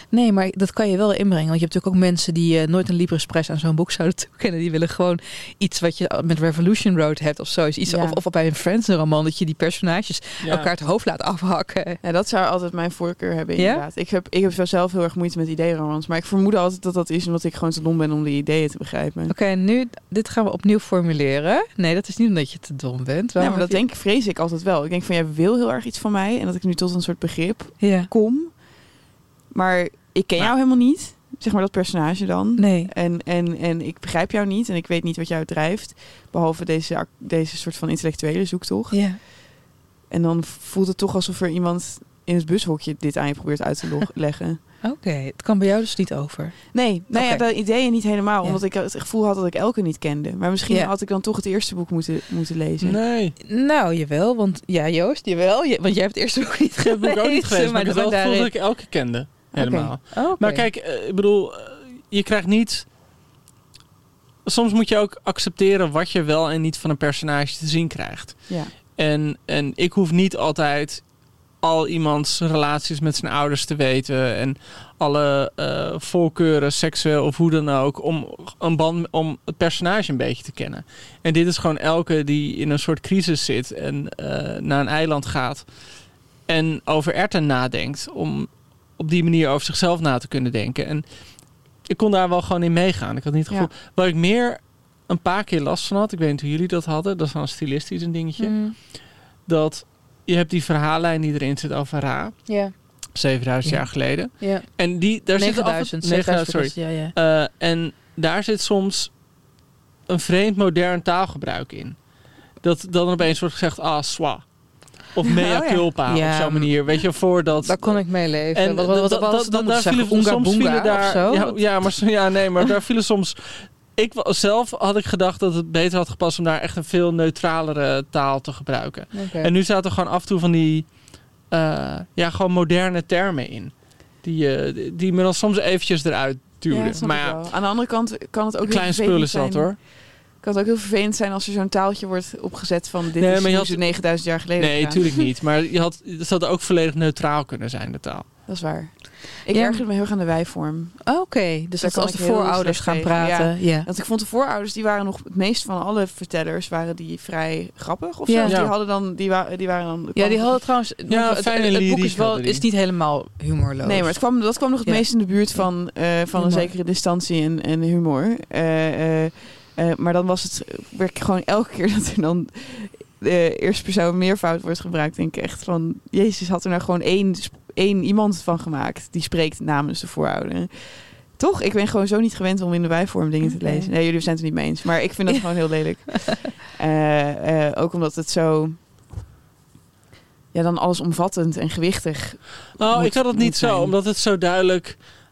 Nee, maar dat kan je wel inbrengen. Want je hebt natuurlijk ook mensen die eh, nooit een Libresprijs aan zo'n boek zouden toekennen. Die willen gewoon iets wat je met Revolution Road hebt of zo. Iets, Ja. of, of bij een Friends roman, dat je die personages Ja. elkaar het hoofd laat afhakken. Ja, dat zou altijd mijn voorkeur hebben, Ja? inderdaad. Ik heb, ik heb zelf heel erg moeite met ideeënromans. Maar ik vermoed altijd dat dat is omdat ik gewoon te dom ben om die ideeën te begrijpen. Oké, nu, dit gaan we opnieuw formuleren. Nee, dat is niet omdat je te dom bent. Ja, maar dat denk, vrees ik altijd wel. Ik denk van, jij wil heel erg iets van mij. En dat ik nu tot een soort begrip Ja, kom. Maar ik ken Maar- jou helemaal niet. Zeg maar dat personage dan. nee. En, en, en ik begrijp jou niet. En ik weet niet wat jou drijft. Behalve deze, deze soort van intellectuele zoektocht. Ja. En dan voelt het toch alsof er iemand in het bushokje dit aan je probeert uit te leggen. Oké, het kan bij jou dus niet over. Nee, nou ja, de ideeën niet helemaal. Ja. Omdat ik het gevoel had dat ik elke niet kende. Maar misschien Ja. had ik dan toch het eerste boek moeten, moeten lezen. Nee, Nou, jawel, want ja, Joost, jawel. Je, want jij hebt het eerste boek niet ik heb het boek ook niet gelezen, maar ik had wel het gevoel dat ik elke kende. Helemaal. Oké. Maar kijk, eh, ik bedoel, eh, je krijgt niet... Soms moet je ook accepteren wat je wel en niet van een personage te zien krijgt. Ja. En, en ik hoef niet altijd al iemands relaties met zijn ouders te weten. En alle eh, voorkeuren, seksueel of hoe dan ook. Om, een band, om het personage een beetje te kennen. En dit is gewoon elke die in een soort crisis zit. En naar een eiland gaat. En over erten nadenkt. Om op die manier over zichzelf na te kunnen denken. En ik kon daar wel gewoon in meegaan. Ik had niet het gevoel. Waar ik meer een paar keer last van had. Ik weet niet hoe jullie dat hadden. Dat is dan stilistisch een dingetje Mm, dat je hebt die verhaallijn die erin zit over Ra, ja, 7000 Ja. jaar geleden. ja. En die, daar zit af en- 9000. 9000, 9000, sorry. Ja, ja. Eh, en daar zit soms een vreemd modern taalgebruik in. Dat dan opeens wordt gezegd, ah, swa. Of mea Oh ja. culpa, Ja. op zo'n manier. Weet je, voordat... Daar kon ik mee leven. En wat, wat, wat, daar zeggen? vielen- soms vielen daar? Ja, ja, maar, ja, nee, maar daar vielen soms... Ik zelf had ik gedacht dat het beter had gepast om daar echt een veel neutralere taal te gebruiken. En nu zaten er gewoon af en toe van die, eh, ja, gewoon moderne termen in. Die, eh, die- die me dan soms eventjes eruit snap maar ja. Aan de andere kant kan het ook klein spul vervelend is dat zijn. hoor. Kan het ook heel vervelend zijn als er zo'n taaltje wordt opgezet van dit Nee, is maar je had- ze 9000 jaar geleden Nee, natuurlijk niet. Maar je had, het zou ook volledig neutraal kunnen zijn, de taal. Dat is waar. Ik Ja. ergerde me heel erg aan de wijvorm. Oké, dus dat als de voorouders gaan tegen, praten. Ja. Want ik vond de voorouders, die waren nog het meest van alle vertellers, waren die vrij grappig of Ja. zo. Ja. Die hadden dan, die, wa die waren dan... Ja, die hadden trouwens. Ja, het, fijne het boek is, wel, is niet helemaal humorloos. Nee, maar het kwam, dat kwam nog het Ja. meest in de buurt van, eh, van een zekere distantie en, en humor. Eh, eh, eh, maar dan was het werd gewoon elke keer dat er dan de eerste persoon meervoud wordt gebruikt, denk ik echt van Jezus had er nou gewoon één, één iemand van gemaakt die spreekt namens de voorouder. Toch? Ik ben gewoon zo niet gewend om in de wijvorm dingen te lezen. Nee, jullie zijn het er niet mee eens. Maar ik vind dat Ja. gewoon heel lelijk. Eh, eh, ook omdat het zo... Ja, dan allesomvattend en gewichtig. Nou, Moet- ik had het niet zo, zijn. omdat het zo duidelijk...